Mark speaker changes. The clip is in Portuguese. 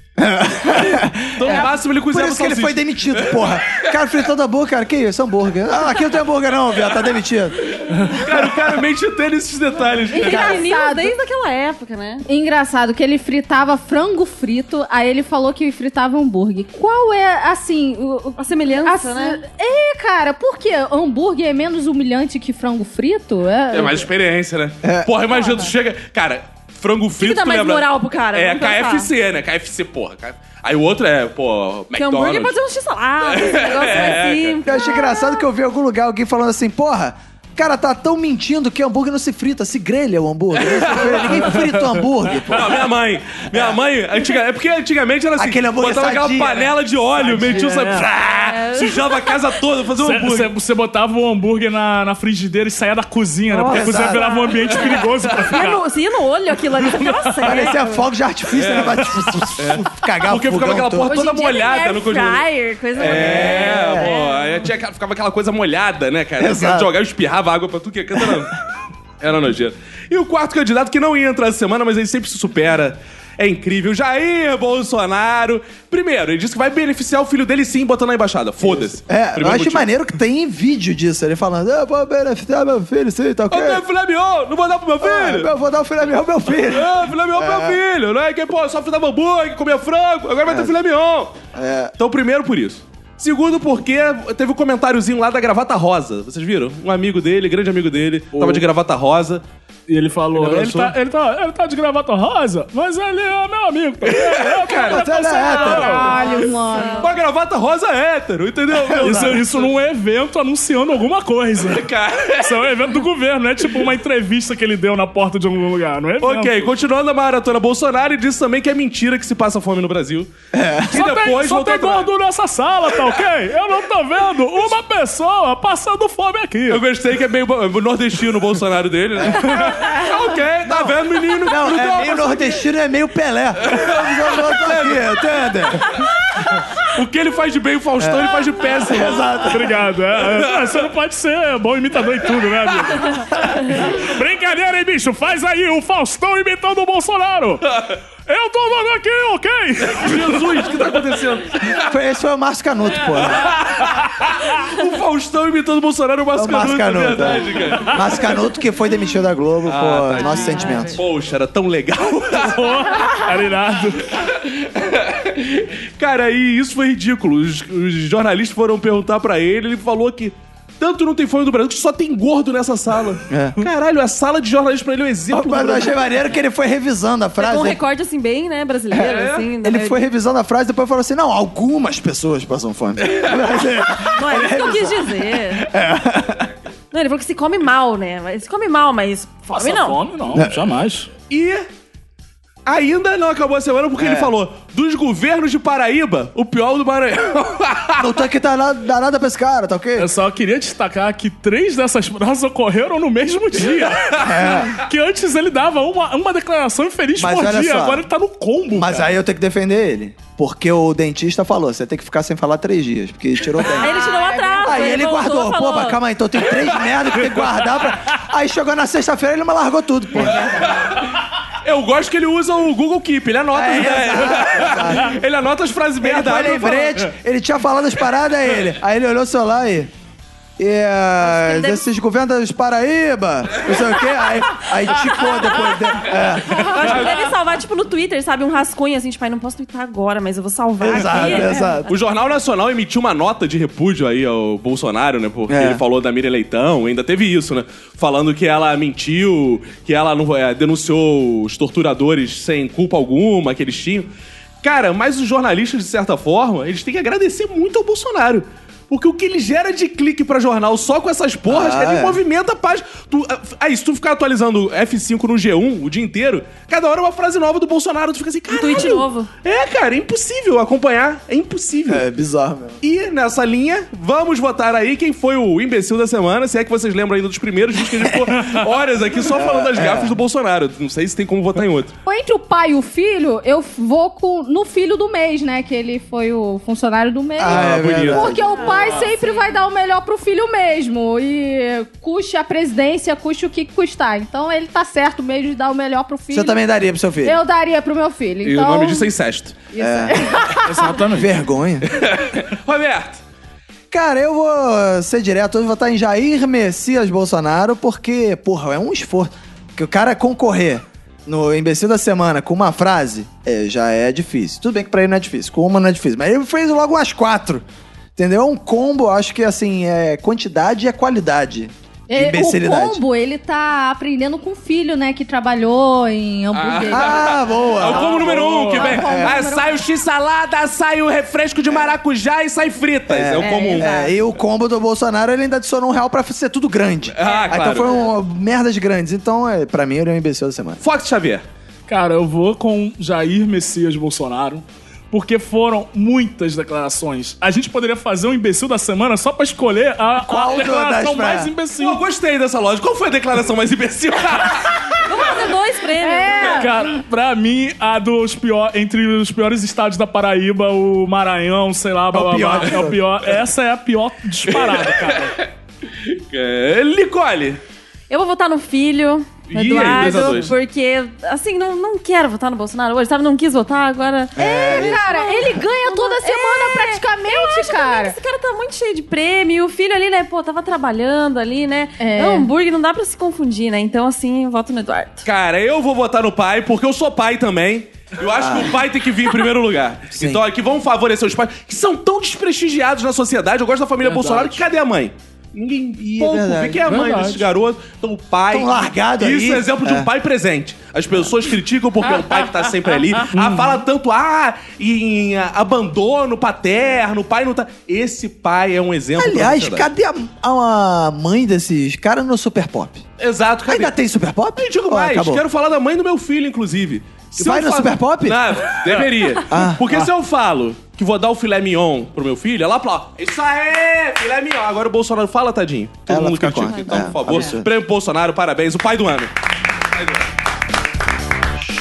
Speaker 1: então, no máximo, ele
Speaker 2: É, Por
Speaker 1: cozinhava
Speaker 2: isso que ele
Speaker 1: salsicha.
Speaker 2: foi demitido, porra. Cara, fritando a boca, cara. Que isso? Hambúrguer. Ah, aqui não tem hambúrguer, não, viado. Tá demitido.
Speaker 1: Cara, o cara mente até nesses detalhes. cara.
Speaker 3: Ele
Speaker 4: Engraçado.
Speaker 3: uniu desde aquela época, né?
Speaker 4: Engraçado que ele fritava frango frito, aí ele falou que fritava hambúrguer. Qual é, assim, o- o-
Speaker 3: A semelhança,
Speaker 4: a-
Speaker 3: né?
Speaker 4: É, cara, por quê? Hambúrguer é menos humilhante que frango frito? É,
Speaker 1: É mais experiência, né?
Speaker 3: É.
Speaker 1: Porra, imagina, tu chega. Cara, frango frito.
Speaker 3: dá
Speaker 1: tu
Speaker 3: mais
Speaker 1: lembra?
Speaker 3: moral pro cara?
Speaker 1: É,
Speaker 3: Vamos pensar.
Speaker 1: KFC, né? KFC, porra. Cara. Aí o outro é, pô,
Speaker 3: Que hambúrguer pode
Speaker 1: McDonald's.
Speaker 3: ser um x-salada, esse negócio
Speaker 1: É,
Speaker 3: mais simples.
Speaker 2: Eu achei engraçado que eu vi em algum lugar alguém falando assim, porra, cara, tá tão mentindo que hambúrguer não se frita, se grelha o hambúrguer. Não se grelha, Ninguém frita o hambúrguer,
Speaker 3: um-
Speaker 2: pô.
Speaker 1: Não, minha mãe. Minha mãe, antiga, é porque antigamente era assim,
Speaker 2: Aquele hambúrguer
Speaker 1: botava aquela
Speaker 2: sadia,
Speaker 3: né?
Speaker 1: panela de óleo, metia o
Speaker 3: é.
Speaker 1: sangue,
Speaker 5: né?
Speaker 1: frá, sujava a casa toda, fazia um hambúrguer.
Speaker 5: Você botava o hambúrguer na, na frigideira e saía da cozinha, né? Porque a
Speaker 2: Nossa.
Speaker 5: cozinha virava um ambiente perigoso pra
Speaker 3: Ia
Speaker 5: ficar.
Speaker 3: no, se ia no olho aquilo ali, ficava sério.
Speaker 2: Parecia fogo de artifício, né? Mas, Cagar o
Speaker 1: Porque ficava
Speaker 2: fogão
Speaker 1: aquela
Speaker 2: todo.
Speaker 1: porra
Speaker 3: Hoje em
Speaker 1: toda
Speaker 3: dia é tem
Speaker 1: molhada no congelador.
Speaker 3: air fryer, coisa um
Speaker 1: É, pô, aí tinha, aquela- ficava aquela coisa molhada, né, cara?
Speaker 2: Exato.
Speaker 1: Jogava, espirrava água pra tudo que é canto, era, era nojeiro. E o quarto candidato que não ia entrar essa semana, mas ele sempre se supera. É incrível. Jair Bolsonaro. Primeiro, ele disse que vai beneficiar o filho dele sim, botando na embaixada. Foda-se.
Speaker 2: É, eu
Speaker 1: Primeiro
Speaker 2: acho
Speaker 1: motivo.
Speaker 2: maneiro que tem vídeo disso. Ele falando, "Ah, eu vou beneficiar meu filho, sim, tá
Speaker 1: Ô,
Speaker 2: ok?
Speaker 1: Ah, meu filé mignon, não vou dar pro meu filho?
Speaker 2: Ah, eu vou dar o filé meu, meu filho.
Speaker 1: É, filé mignon pro meu filho, né? Que, pô, só fritava hambúrguer, comia frango, agora vai ter filé mignon.
Speaker 2: É.
Speaker 1: Então, primeiro por isso. Segundo, porque teve um comentáriozinho lá da gravata rosa. Vocês viram? Um amigo dele, grande amigo dele, tava de gravata rosa.
Speaker 5: E ele falou:
Speaker 1: Ele
Speaker 5: ele,
Speaker 1: abraçou?
Speaker 5: tá, ele, tá, ele tá de gravata rosa, mas ele é meu amigo. Tá? Eu
Speaker 1: Cara,
Speaker 5: tô
Speaker 2: você não é
Speaker 5: sensacional."
Speaker 2: hétero.
Speaker 4: Caralho, mano.
Speaker 1: Uma gravata rosa é hétero, entendeu? Meu
Speaker 5: Isso,
Speaker 1: Deus.
Speaker 5: isso num evento anunciando alguma coisa.
Speaker 1: Cara.
Speaker 5: Isso é um evento do governo, não é tipo uma entrevista que ele deu na porta de algum lugar, não é? evento.
Speaker 1: Ok, continuando a maratona, Bolsonaro ele disse também que é mentira que se passa fome no Brasil. É. E
Speaker 5: Só tem,
Speaker 1: depois
Speaker 5: só
Speaker 1: voltou
Speaker 5: tem
Speaker 1: atrás.
Speaker 5: gordo nessa sala, tá ok? Eu não tô vendo uma pessoa passando fome aqui.
Speaker 1: Eu gostei que é meio bo- nordestino o Bolsonaro dele, né? ok, tá vendo, menino?
Speaker 2: Não,
Speaker 1: tem uma
Speaker 2: é meio nordestino, é meio Pelé. Eu não tô aqui, entende?
Speaker 1: O que ele faz de bem, o Faustão, ele faz de péssimo.
Speaker 5: Exato. Obrigado. É, é, você não pode ser bom imitador em tudo, né, amigo? Brincadeira, hein, bicho? Faz aí o Faustão imitando o Bolsonaro. Eu tô dando aqui, ok?
Speaker 1: Jesus, o que tá acontecendo?
Speaker 2: Foi- Esse foi o Márcio Canuto, pô.
Speaker 1: O Faustão imitando o Bolsonaro é o
Speaker 2: É o
Speaker 1: Márcio
Speaker 2: Márcio
Speaker 1: Canuto, é
Speaker 2: Canuto.
Speaker 1: verdade, cara.
Speaker 2: é. Márcio Canuto que foi demitido da Globo, pô. Nossos sentimentos.
Speaker 1: Poxa, era tão legal.
Speaker 5: Pô, era irado.
Speaker 1: cara, e isso foi ridículo. Os, os jornalistas foram perguntar pra ele, ele falou que tanto não tem fome do Brasil que só tem gordo nessa sala.
Speaker 2: É.
Speaker 1: Caralho, a sala de jornalismo pra ele é um exemplo.
Speaker 2: Mas
Speaker 1: do
Speaker 2: eu
Speaker 1: Brasil.
Speaker 2: achei maneiro que ele foi revisando a
Speaker 3: Com um
Speaker 2: frase.
Speaker 3: recorde assim bem, né, brasileiro, assim. da
Speaker 2: Tá, Ele
Speaker 3: maioria.
Speaker 2: foi revisando a frase e depois falou assim: não, algumas pessoas passam fome.
Speaker 3: Não, é isso que eu quis dizer. Não, ele falou que se come mal, né? Mas Se come mal, mas fome não.
Speaker 5: Fome
Speaker 1: É.
Speaker 5: não, jamais.
Speaker 1: E ainda não acabou a semana porque
Speaker 2: É.
Speaker 1: ele falou dos governos de Paraíba, o pior do Maranhão.
Speaker 2: não tô aqui dar nada, dar nada pra esse cara, tá ok?
Speaker 5: Eu só queria destacar que três dessas frases ocorreram no mesmo dia.
Speaker 1: É.
Speaker 5: Que antes ele dava uma, uma declaração infeliz
Speaker 2: Mas
Speaker 5: por
Speaker 2: olha
Speaker 5: dia,
Speaker 2: só.
Speaker 5: agora ele tá no combo.
Speaker 2: Mas
Speaker 5: cara.
Speaker 2: aí eu tenho que defender ele. Porque o dentista falou: você tem que ficar sem falar três dias, porque tirou o
Speaker 3: Aí
Speaker 2: dente.
Speaker 3: ele tirou um atraso.
Speaker 2: Aí ele
Speaker 3: voltou,
Speaker 2: guardou, pô,
Speaker 3: falou,
Speaker 2: mas calma aí, então tem três merdas que tem que guardar pra. Aí chegou na sexta-feira ele me largou tudo, pô.
Speaker 1: Eu gosto que ele usa o Google Keep, ele anota
Speaker 2: É,
Speaker 1: as ideias. Ele anota as frases
Speaker 2: Ele
Speaker 1: merda.
Speaker 2: foi
Speaker 1: abre e fala.
Speaker 2: lembrete, ele tinha falado as paradas aí ele. Aí ele olhou o celular e. E eh,
Speaker 3: deve-
Speaker 2: esses governos de Paraíba, não sei o quê, aí, aí ticou depois dele. É,
Speaker 3: Eu acho que deve salvar, tipo, no Twitter, sabe? Um rascunho assim, tipo, ai, não posso twittar agora, mas eu vou salvar
Speaker 2: exato,
Speaker 3: aqui.
Speaker 2: exato.
Speaker 1: O Jornal Nacional emitiu uma nota de repúdio aí ao Bolsonaro, né? Porque
Speaker 2: É.
Speaker 1: ele falou da Miriam Leitão, ainda teve isso, né? Falando que ela mentiu, que ela não, eh, denunciou os torturadores sem culpa alguma que eles tinham. Cara, mas os jornalistas, de certa forma, eles têm que agradecer muito ao Bolsonaro. Porque o que ele gera de clique pra jornal só com essas porras,
Speaker 2: Ah,
Speaker 1: ele
Speaker 2: é.
Speaker 1: movimenta a página. Tu, ah, aí, se tu ficar atualizando F5 no G1 o dia inteiro, cada hora é uma frase nova do Bolsonaro, tu fica assim, cara.
Speaker 3: Um tweet novo.
Speaker 1: É, cara, é impossível acompanhar. É impossível.
Speaker 2: É bizarro mesmo.
Speaker 1: E nessa linha, vamos votar aí quem foi o imbecil da semana. Se é que vocês lembram ainda dos primeiros, diz que a gente ficou horas aqui só falando das gafas do Bolsonaro. Não sei se tem como votar em outro.
Speaker 4: Ou Entre o pai e o filho, eu vou com, no filho do mês, né? Que ele foi o funcionário do mês.
Speaker 2: Ah, é
Speaker 1: bonito.
Speaker 2: verdade.
Speaker 4: Porque o pai sempre vai dar o melhor pro filho mesmo. E custe a presidência, custe o que custar. Então ele tá certo mesmo de dar o melhor pro filho.
Speaker 2: Você também é daria pro seu filho?
Speaker 4: Eu daria pro meu filho.
Speaker 1: E
Speaker 4: então,
Speaker 1: o nome disso é incesto.
Speaker 4: isso.
Speaker 2: Vergonha.
Speaker 1: Roberto,
Speaker 2: Cara, eu vou ser direto, hoje vou estar em Jair Messias Bolsonaro, porque, porra, é um esforço. Que o cara concorrer no imbecil da semana com uma frase, é, já é difícil. Tudo bem que pra ele não é difícil, com uma não é difícil, mas ele fez logo umas quatro. Entendeu? É um combo, acho que assim, é quantidade e é qualidade.
Speaker 4: É,
Speaker 2: imbecilidade.
Speaker 4: O Pombo, ele tá aprendendo com o filho, né? Que trabalhou em hambúrguer.
Speaker 2: Ah,
Speaker 1: É o
Speaker 2: boa!
Speaker 1: combo número um, que
Speaker 4: boa.
Speaker 1: vem.
Speaker 4: É o combo
Speaker 1: Ah,
Speaker 4: número
Speaker 1: sai o x-salada, sai o refresco de maracujá e sai fritas. É, o combo um.
Speaker 2: É, e o combo do Bolsonaro, ele ainda adicionou um real pra ser tudo grande.
Speaker 1: Ah,
Speaker 2: Aí,
Speaker 1: claro.
Speaker 2: Então foram merdas grandes. Então, é, pra mim, ele é um imbecil da semana.
Speaker 1: Fox Xavier.
Speaker 5: Cara, eu vou com Jair Messias Bolsonaro. Porque foram muitas declarações. A gente poderia fazer um imbecil da semana só pra escolher a,
Speaker 2: Qual
Speaker 5: a
Speaker 2: das
Speaker 5: declaração
Speaker 2: pra-
Speaker 5: mais imbecil.
Speaker 1: Pô, gostei dessa loja. Qual foi a declaração mais imbecil?
Speaker 3: Vamos fazer dois prêmios.
Speaker 4: É.
Speaker 5: Cara, pra mim, a dos pior, entre os piores estados da Paraíba, o Maranhão, sei lá, blá, blá,
Speaker 2: pior
Speaker 5: blá,
Speaker 2: de
Speaker 5: é o
Speaker 2: todos.
Speaker 5: pior. Essa é a pior disparada, cara.
Speaker 1: É, Nicole.
Speaker 3: Eu vou votar no filho. no
Speaker 1: Ih, aí, dois a
Speaker 3: Eduardo,
Speaker 1: dois.
Speaker 3: porque, assim, não, não quero votar no Bolsonaro hoje, sabe? Não quis votar, agora...
Speaker 4: É, cara, ele ganha
Speaker 3: ah. É,
Speaker 4: toda semana praticamente,
Speaker 3: Cara,
Speaker 4: cara.
Speaker 3: esse cara tá muito cheio de prêmio. E o filho ali, né? Pô, tava trabalhando ali, né?
Speaker 4: É.
Speaker 3: É um hambúrguer, não dá pra se confundir, né? Então, assim, eu voto no Eduardo.
Speaker 1: Cara, eu vou votar no pai, porque eu sou pai também. Eu acho que o pai tem que vir em primeiro lugar. Então aqui vamos favorecer os pais, que são tão desprestigiados na sociedade. Eu gosto da família
Speaker 5: Verdade.
Speaker 1: Bolsonaro, que cadê a mãe? Ninguém pouco
Speaker 2: verdade.
Speaker 1: vê quem é a mãe
Speaker 5: Verdade.
Speaker 1: desses garotos. Então o pai...
Speaker 2: Tão largado aí.
Speaker 1: Isso é exemplo de um
Speaker 2: É.
Speaker 1: pai presente. As pessoas criticam porque é um pai que tá sempre ali. Ah, fala tanto, ah, em ah, abandono paterno, o pai não tá... Esse pai é um exemplo
Speaker 2: Aliás,
Speaker 1: cara...
Speaker 2: cadê a, a mãe desses caras no Super Pop?
Speaker 1: Exato, cadê?
Speaker 2: Ainda tem Super Pop?
Speaker 1: Eu digo
Speaker 2: Ou
Speaker 1: mais,
Speaker 2: acabou?
Speaker 1: quero falar da mãe do meu filho, inclusive.
Speaker 2: Vai
Speaker 1: eu
Speaker 2: no Super Pop?
Speaker 1: Não, deveria.
Speaker 2: Ah,
Speaker 1: Porque
Speaker 2: ah.
Speaker 1: se eu falo que vou dar o filé mignon pro meu filho, ela aplaude. Isso aí, filé mignon. Agora o Bolsonaro fala, tadinho. Todo
Speaker 2: Ela
Speaker 1: mundo
Speaker 2: fica
Speaker 1: critica.
Speaker 2: contra.
Speaker 1: Então,
Speaker 2: É,
Speaker 1: por favor,
Speaker 2: absurdo.
Speaker 1: prêmio Bolsonaro, parabéns, o pai do ano.